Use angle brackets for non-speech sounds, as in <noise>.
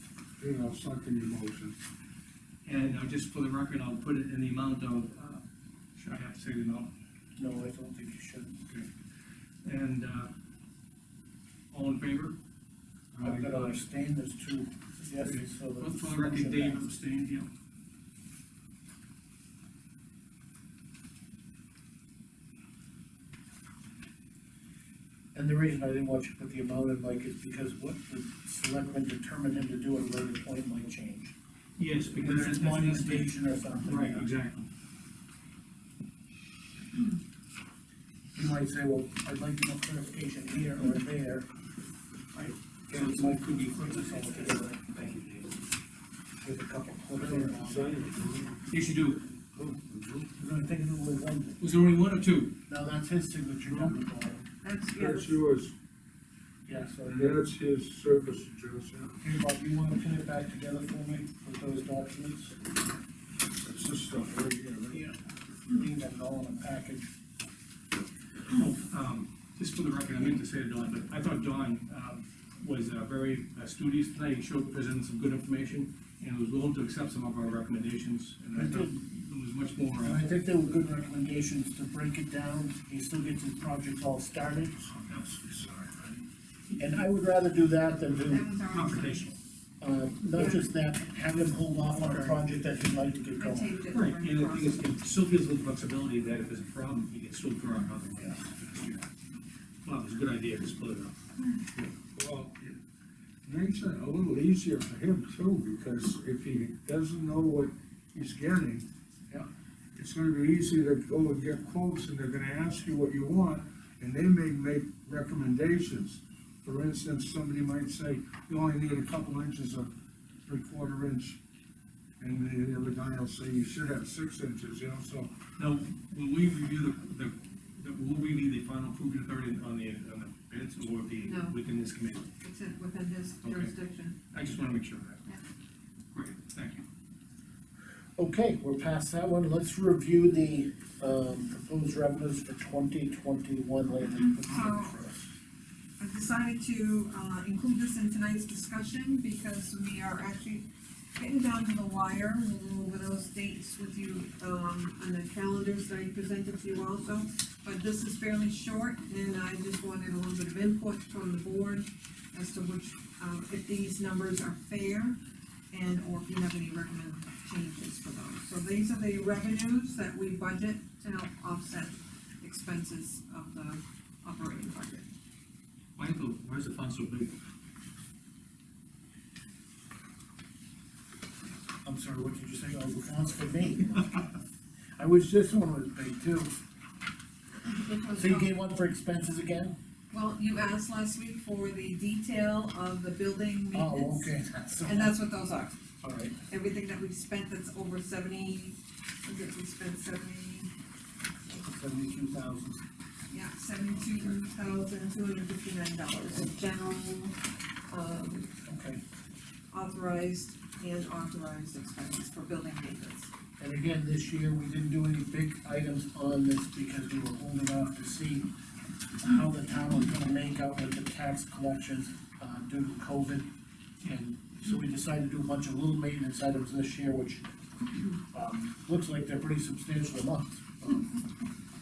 Okay, I'll second your motion. And uh, just for the record, I'll put it in the amount of, uh, should I have to say the amount? No, I don't think you should. And, uh, all in favor? I'm gonna abstain, there's two yeses, so Well, the. For the record, Dave abstained, yeah. And the reason I didn't want you to put the amount in, Mike, is because what the selectmen determined him to do at a later point might change. Yes, Because it's monumentation or something. Right, exactly. You might say, well, I'd like more clarification here or there. Right. And it might could be quick to solve it. Thank you, Dave. With a couple quarters. You're Yes, you do. gonna take it away one, Was there only one or two? now that's his signature down the bottom. That's, yeah, That's yours, Yeah, so. and uh, that's his service address, yeah. Hey, Bob, you wanna pin it back together for me with those documents? That's this stuff right here, right? Leave that all in a package. Um, just for the record, I meant to say to Don, but I thought Don, um, was, uh, very uh, studious tonight, he showed, presented some good information, and was willing to accept some of our recommendations, and I thought it was much more, And I uh, think they were good recommendations to break it down, he still gets his projects all started, and I would rather do that than that do, was our. confrontational. uh, not just that, have him hold off on a project that he'd like to get I going. taped it. Right, and the thing is, it still gives a little flexibility that if there's a problem, you can still draw another one. Well, it's a good idea to split it up. Well, it makes it a little easier for him too, because if he doesn't know what he's getting, Yeah. it's gonna be easier to go and get quotes, and they're gonna ask you what you want, and they may make recommendations. For instance, somebody might say, you only need a couple inches of three-quarter inch, and the other guy will say, you should have six inches, you know, so Now, will we review the, the, the- will we be the final approving authority on the, on the bids, or be No. within this committee? It's in- within his Okay. jurisdiction. I just wanna make sure of that. Yeah. Great, thank you. Okay, we're past that one, let's review the, um, proposed revenues for twenty twenty-one later. I decided to, uh, include this in tonight's discussion because we are actually getting down to the wire. We'll go over those dates with you, um, on the calendars that I presented to you also. But this is fairly short and I just wanted a little bit of input from the board as to which, um, if these numbers are fair and or if you have any recommended changes for those. So these are the revenues that we budget to help offset expenses of the operating budget. Why is the, why is the font so big? I'm sorry, what did you say, oh, the font's for me? I wish this one was big too. So you gave one for expenses again? um, Well, you asked last week for the detail of the building Oh, maintenance, okay, <laughs> that's, the and one. that's what those are. all right. Everything that we've spent that's over seventy, I think we spent seventy, Seventy-two thousand. yeah, seventy-two thousand, two hundred fifty-nine dollars. General, um, Okay, authorized and authorized expenses for building maintenance. and again, this year, we didn't do any big items on this because we were holding off to see how the town was gonna make out with the tax collections, uh, due to COVID. And so we decided to do a bunch of little maintenance items this year, which, um, looks like they're pretty substantial amounts. Um,